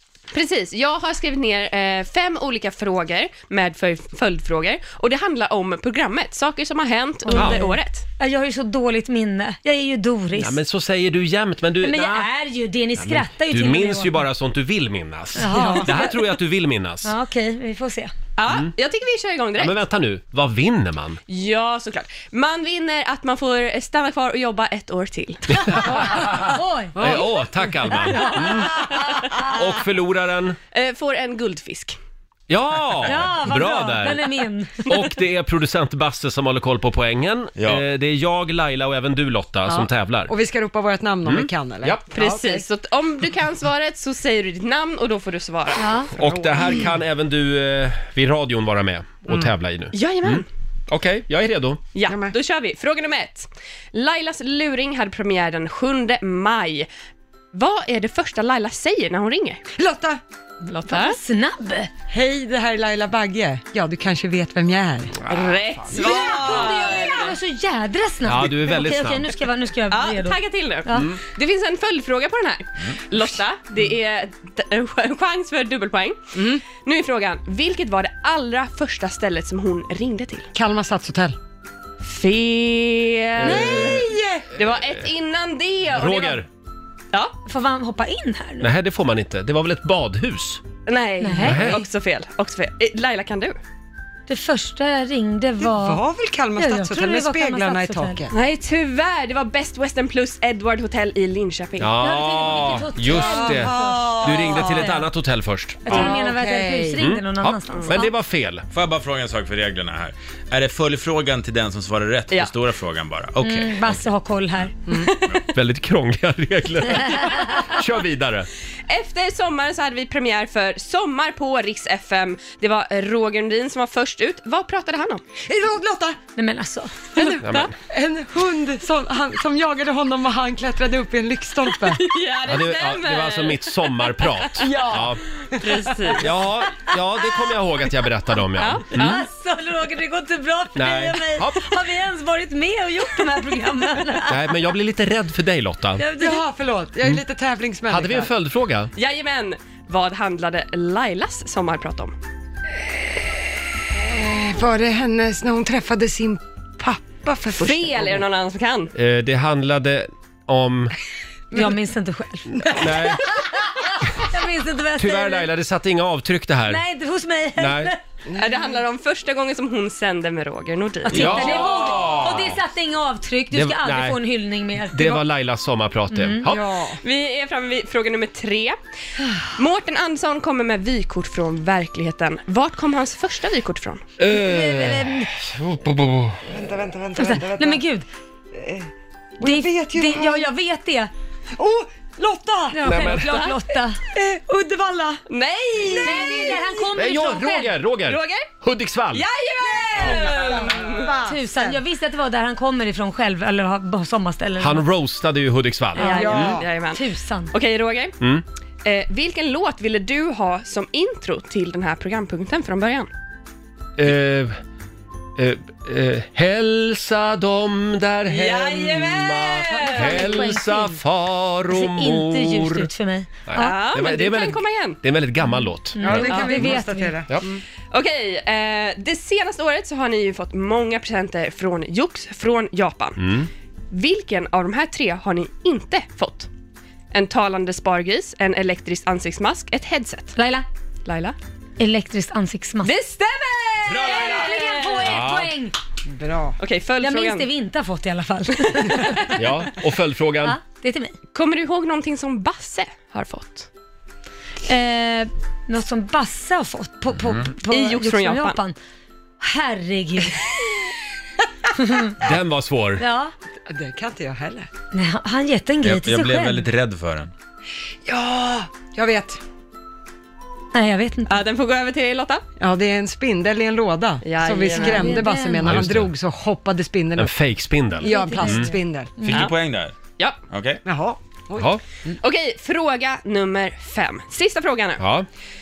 Precis, jag har skrivit ner eh, fem olika frågor med för- följdfrågor och det handlar om programmet, saker som har hänt under Wow. året. Ja, Jag har ju så dåligt minne. Jag är ju Doris. Ja, men så säger du jämt, men du... men jag Nej. är ju det, ni skrattar ju Du till mig minns åt ju det. bara sånt du vill minnas. Ja. Det här tror jag att du vill minnas. Ja, okej, vi får se. Ja, jag tycker vi kör igång Ja, direkt. men vänta nu, vad vinner man? Ja, såklart. Man vinner att man får stanna kvar och jobba ett år till. Oj! Åh, eh, åh, tack Alma. Mm. Och förloraren? Eh, Får en guldfisk. Ja, bra, där. min. Och det är producent Basse som håller koll på poängen. Eh, Det är jag, Laila och även du Lotta som tävlar. Och vi ska ropa vårt namn om Mm. vi kan eller? Ja. Precis, så att om du kan svaret så säger du ditt namn och då får du svara. Ja. Och det här kan även du eh, vid radion vara med och tävla i nu. Mm. Mm. Jajamän. Okej, jag är redo. Ja, då kör vi. Fråga nummer ett. Lailas luring hade premiär den 7 maj. Vad är det första Laila säger när hon ringer? Lotta! Lotta? Snabb! Hej, det här är Laila Bagge. Ja, du kanske vet vem jag är. Rätt svar! Ah. Jag är så jädra snabb. Ja, du är väldigt okej, Okej, snabb. nu ska jag, vara- nu ska jag vara Ja, redo. tagga till nu. Ja. Mm. Det finns en följdfråga på den här. Lotta, det är d- en ch- en chans för dubbelpoäng. Mm. Nu är frågan, vilket var det allra första stället som hon ringde till? Kalmar stadshotell. Fel! Eh. Det var ett innan det. och det Roger. Var... Ja? Får man hoppa in här? Nej, det får man inte. Det var väl ett badhus? Nej, Nej. också fel. Också fel. Eh, Laila, kan du? Det första jag ringde var... Det var väl Kalmar Ja, jag trodde stadshotell det med var Kalmar speglarna i stadshotell. taket. Nej, tyvärr. Det var Best Western plus Edward Hotel i Linköping. Ja, just det. Du ringde till ett annat hotell först. Mm. Jag tror du menar att jag husringde någon Ja, annanstans. men det var fel. Får jag bara fråga en sak för reglerna här? Är det följdfrågan till den som svarar rätt Ja. på stora frågan bara? Okej. Mm, Basse har koll här. Väldigt krångliga regler. Kör vidare. Efter sommaren så hade vi premiär för Sommar på Riks FM. Det var Roger Nordin som var först ut. Vad pratade han om? Lotta! Nej men alltså. Ja, En hund som, han, som jagade honom och han klättrade upp i en lyktstolpe. ja, det, ja, det var alltså mitt sommarprat. Ja, precis. Ja, ja, det kommer jag ihåg att jag berättade om. Ja. Mm. Alltså Roger, det går inte bra för Nej. dig och mig. Har vi ens varit med och gjort de här programmen? Nej, men jag blir lite rädd för dig Lotta. Jaha, förlåt. Jag Mm. är lite tävlingsmänniska. Hade vi en följdfråga? Jajamän. Vad handlade Lailas sommarprat om? Eh, Var det hennes när hon träffade sin pappa för första Fel är det gången? någon annan som kan. Eh, Det handlade om... Jag minns inte själv. Nej, Jag minns inte vad jag tyvärr säger. Laila, det satte inga avtryck det här. Nej, inte hos mig Nej. Nej, Det handlar om första gången som hon sände med Roger Nordin. Ja! Det var- Och det satte inga avtryck. Du Det ska var- aldrig nej. få en hyllning mer. Det var Lailas sommarprat det. Mm. Ja. Vi är framme vid fråga nummer tre. Mårten Andersson kommer med vykort från verkligheten. Vart kom hans första vykort från? Eh, Vänta, vänta, vänta, vänta, vänta. Nej men gud. Alltså, Det, jag vet ju det, vad- ja, jag vet det. Oh, Lotta! Ja, Nej, men- självklart Lotta. Eh, Uddevalla. Nej! Nej, det är det. Han kommer Nej, ju jag, från själv. Roger, Roger! Hudiksvall! Jajamän! Tusan, jag visste att det var där han kommer ifrån själv, eller har sommarställe. eller Han något. roastade ju Hudiksvall. Ja. Mm. Jajamän. Tusan. Okej Roger, Mm. eh, vilken låt ville du ha som intro till den här programpunkten från början? Eh, eh, eh, hälsa dem där hemma, hälsa far Det och ser inte ljust mor. ut för mig. Mm. Nej, Ja, det var- men det är du kan väldigt- komma igen. Det är en väldigt gammal låt. Ja, det kan vi konstatera. Ja. Okej, eh, det senaste året så har ni ju fått många presenter från Jux från Japan. Mm. Vilken av de här tre har ni inte fått? En talande spargris, en elektrisk ansiktsmask, ett headset. Laila. Laila. Elektrisk ansiktsmask. Det stämmer! Bra Äntligen får jag Ja. ett poäng! Bra. Okej, Jag följdfrågan. minns det vi inte har fått i alla fall. Ja, och följdfrågan. Ja, det är till mig. Kommer du ihåg någonting som Basse har fått? Eh, något som Basse har fått på, på, Mm. på I Jox från Japan. Herregud. Den var svår. ja. Det kan inte jag heller. Nej, han- han gett en grej Jag, till jag sig blev själv. väldigt rädd för den. Ja, jag vet. Nej, jag vet inte. Ja, den får gå över till Lotta. Ja, det är en spindel i en låda som vi Jajamän. skrämde Basse med. Ja, När han just det. drog så hoppade spindeln En upp. fejkspindel. Ja, en plastspindel. Fick du poäng där? Ja. Okej. Jaha. Ja. Mm. Okej, fråga nummer fem. Sista frågan nu. ja.